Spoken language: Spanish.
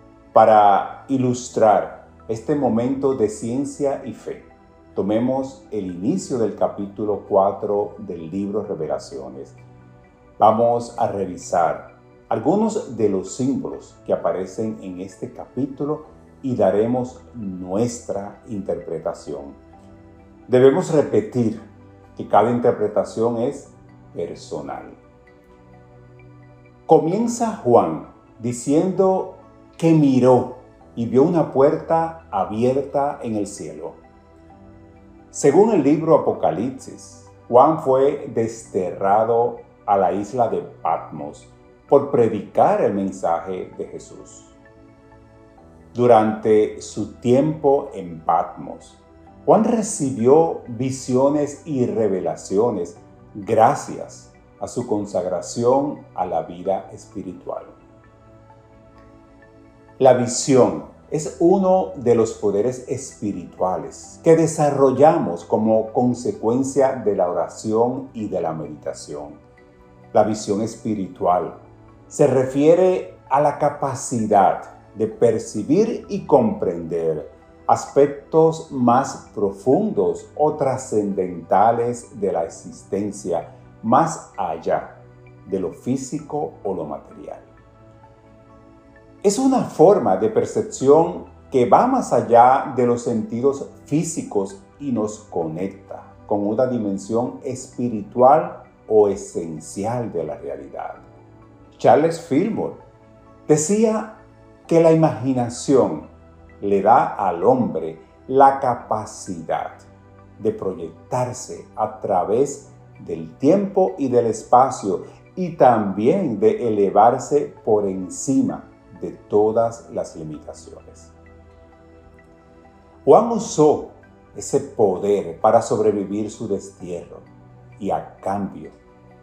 Para ilustrar este momento de ciencia y fe, tomemos el inicio del capítulo 4 del libro Revelaciones Vamos a revisar algunos de los símbolos que aparecen en este capítulo y daremos nuestra interpretación. Debemos repetir que cada interpretación es personal. Comienza Juan diciendo que miró y vio una puerta abierta en el cielo. Según el libro Apocalipsis, Juan fue desterrado a la isla de Patmos por predicar el mensaje de Jesús. Durante su tiempo en Patmos, Juan recibió visiones y revelaciones gracias a su consagración a la vida espiritual. La visión es uno de los poderes espirituales que desarrollamos como consecuencia de la oración y de la meditación la visión espiritual. Se refiere a la capacidad de percibir y comprender aspectos más profundos o trascendentales de la existencia, más allá de lo físico o lo material. Es una forma de percepción que va más allá de los sentidos físicos y nos conecta con una dimensión espiritual o esencial de la realidad, Charles Fillmore, decía que la imaginación le da al hombre la capacidad de proyectarse a través del tiempo y del espacio y también de elevarse por encima de todas las limitaciones. Juan usó ese poder para sobrevivir su destierro y a cambio